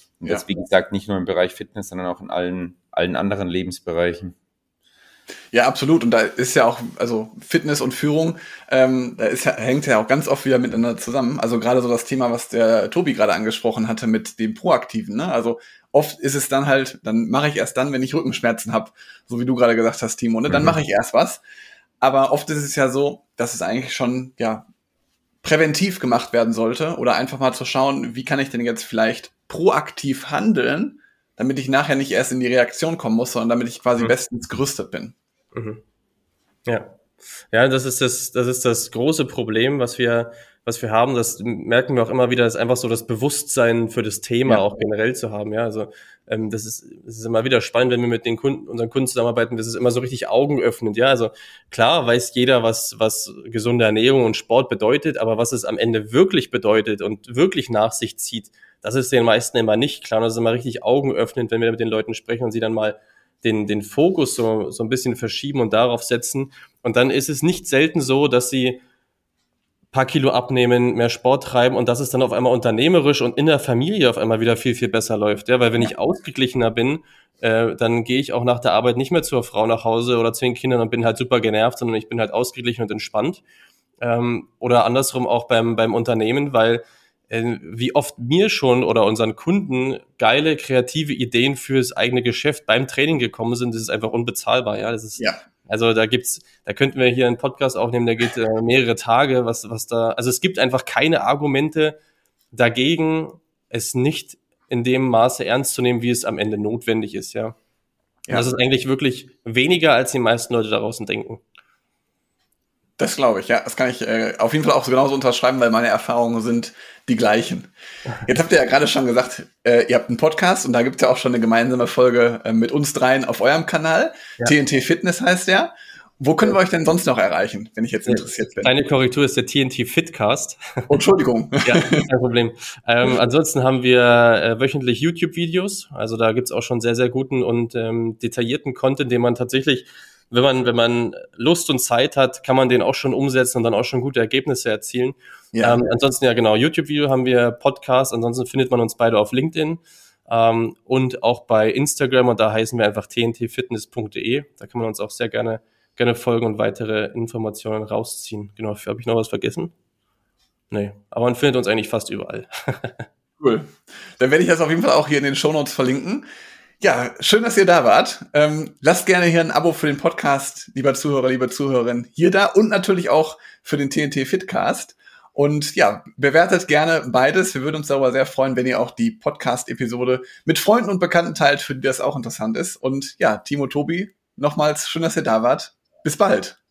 Und ja. das, wie gesagt, nicht nur im Bereich Fitness, sondern auch in allen, allen anderen Lebensbereichen. Ja, absolut. Und da ist ja auch, also Fitness und Führung, ähm, da ist ja, hängt ja auch ganz oft wieder miteinander zusammen. Also gerade so das Thema, was der Tobi gerade angesprochen hatte mit dem Proaktiven. Ne? Also oft ist es dann halt, dann mache ich erst dann, wenn ich Rückenschmerzen habe, so wie du gerade gesagt hast, Timo, ne? dann mhm. mache ich erst was. Aber oft ist es ja so, dass es eigentlich schon ja präventiv gemacht werden sollte oder einfach mal zu schauen, wie kann ich denn jetzt vielleicht proaktiv handeln, damit ich nachher nicht erst in die Reaktion kommen muss, sondern damit ich quasi mhm. bestens gerüstet bin. Mhm. Ja. Ja, das ist das, das ist das große Problem, was wir was wir haben, das merken wir auch immer wieder, ist einfach so das Bewusstsein für das Thema ja. auch generell zu haben. Ja, also ähm, das ist, das ist immer wieder spannend, wenn wir mit den Kunden, unseren Kunden zusammenarbeiten. Das ist immer so richtig augenöffnend. Ja, also klar weiß jeder, was was gesunde Ernährung und Sport bedeutet, aber was es am Ende wirklich bedeutet und wirklich nach sich zieht, das ist den meisten immer nicht klar. Und das ist immer richtig augenöffnend, wenn wir mit den Leuten sprechen und sie dann mal den, den Fokus so, so ein bisschen verschieben und darauf setzen. Und dann ist es nicht selten so, dass sie paar Kilo abnehmen, mehr Sport treiben und dass es dann auf einmal unternehmerisch und in der Familie auf einmal wieder viel, viel besser läuft. Ja, weil wenn ich ausgeglichener bin, äh, dann gehe ich auch nach der Arbeit nicht mehr zur Frau nach Hause oder zu den Kindern und bin halt super genervt, sondern ich bin halt ausgeglichen und entspannt. Ähm, oder andersrum auch beim, beim Unternehmen, weil äh, wie oft mir schon oder unseren Kunden geile kreative Ideen fürs eigene Geschäft beim Training gekommen sind, das ist einfach unbezahlbar. Ja, das ist ja. Also da gibt's, da könnten wir hier einen Podcast aufnehmen, der geht äh, mehrere Tage, was, was da, also es gibt einfach keine Argumente dagegen, es nicht in dem Maße ernst zu nehmen, wie es am Ende notwendig ist, ja. ja. Das ist eigentlich wirklich weniger, als die meisten Leute da draußen denken. Das glaube ich, ja. Das kann ich äh, auf jeden Fall auch so genauso unterschreiben, weil meine Erfahrungen sind die gleichen. Jetzt habt ihr ja gerade schon gesagt, äh, ihr habt einen Podcast und da gibt es ja auch schon eine gemeinsame Folge äh, mit uns dreien auf eurem Kanal. Ja. TNT Fitness heißt der. Wo können wir euch denn sonst noch erreichen, wenn ich jetzt interessiert bin? Eine Korrektur ist der TNT Fitcast. Oh, Entschuldigung. ja, kein Problem. Ähm, ansonsten haben wir äh, wöchentlich YouTube-Videos. Also da gibt's auch schon sehr, sehr guten und ähm, detaillierten Content, den man tatsächlich, wenn man, wenn man Lust und Zeit hat, kann man den auch schon umsetzen und dann auch schon gute Ergebnisse erzielen. Ja. Ähm, ansonsten ja genau, YouTube-Video haben wir Podcast, ansonsten findet man uns beide auf LinkedIn. Ähm, und auch bei Instagram und da heißen wir einfach tntfitness.de. Da kann man uns auch sehr gerne, gerne folgen und weitere Informationen rausziehen. Genau, habe ich noch was vergessen? Nee, aber man findet uns eigentlich fast überall. cool. Dann werde ich das auf jeden Fall auch hier in den Show Notes verlinken. Ja, schön, dass ihr da wart. Ähm, lasst gerne hier ein Abo für den Podcast, lieber Zuhörer, liebe Zuhörerin, hier da und natürlich auch für den TNT Fitcast. Und ja, bewertet gerne beides. Wir würden uns darüber sehr freuen, wenn ihr auch die Podcast-Episode mit Freunden und Bekannten teilt, für die das auch interessant ist. Und ja, Timo, Tobi, nochmals schön, dass ihr da wart. Bis bald.